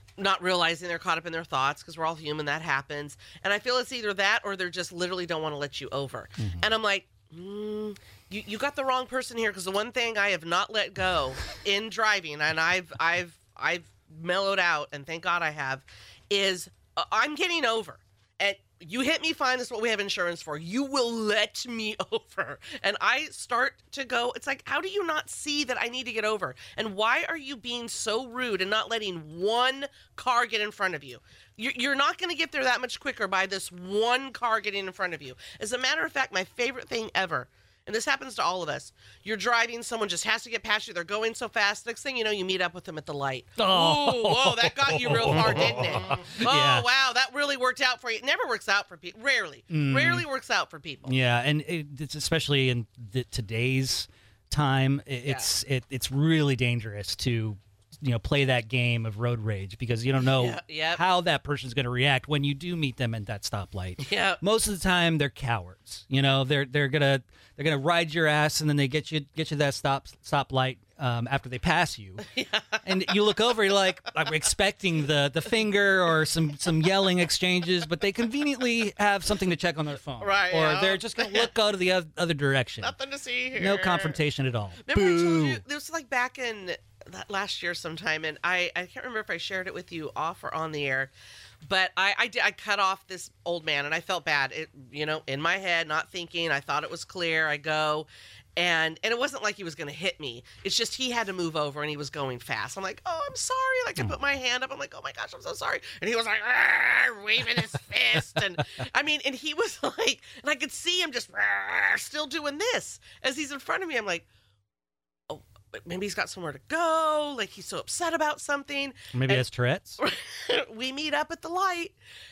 not realizing they're caught up in their thoughts because we're all human. That happens, and I feel it's either that or they're just literally don't want to let you over. And I'm like. Mm, you, you got the wrong person here because the one thing I have not let go in driving, and I've I've I've mellowed out, and thank God I have, is uh, I'm getting over. And you hit me fine. That's what we have insurance for. You will let me over. And I start to go, it's like, how do you not see that I need to get over? And why are you being so rude and not letting one car get in front of you? You're you're not going to get there that much quicker by this one car getting in front of you. As a matter of fact, my favorite thing ever. And this happens to all of us. You're driving, someone just has to get past you. They're going so fast. Next thing you know, you meet up with them at the light. Oh. Ooh, whoa, that got you real far, didn't it? Oh, Yeah. wow, that really worked out for you. It never works out for people. Rarely, Mm. rarely works out for people. Yeah, and it, it's especially in the, today's time, it's it, it's really dangerous to you know play that game of road rage because you don't know Yeah, yep. how that person's going to react when you do meet them at that stoplight. Yeah. Most of the time, they're cowards. You know, they're they're gonna they're gonna ride your ass, and then they get you get you that stop stoplight um, after they pass you, yeah. and you look over, you're like, I'm expecting the the finger or some some yelling exchanges, but they conveniently have something to check on their phone, Right, Or yeah. they're just gonna look go to the oth- other direction. Nothing to see here. No confrontation at all. Remember I told you this was like back in that last year sometime, and I I can't remember if I shared it with you off or on the air, but I I, did, I cut off this old man, and I felt bad. It you know in my head, not thinking. I thought it was clear. I go. And and it wasn't like he was gonna hit me. It's just he had to move over and he was going fast. I'm like, oh, I'm sorry. Like I hmm. put my hand up. I'm like, oh my gosh, I'm so sorry. And he was like, waving his fist. And I mean, and he was like, and I could see him just still doing this as he's in front of me. I'm like, maybe he's got somewhere to go. Like he's so upset about something. Maybe And- that's Tourette's. we meet up at the light.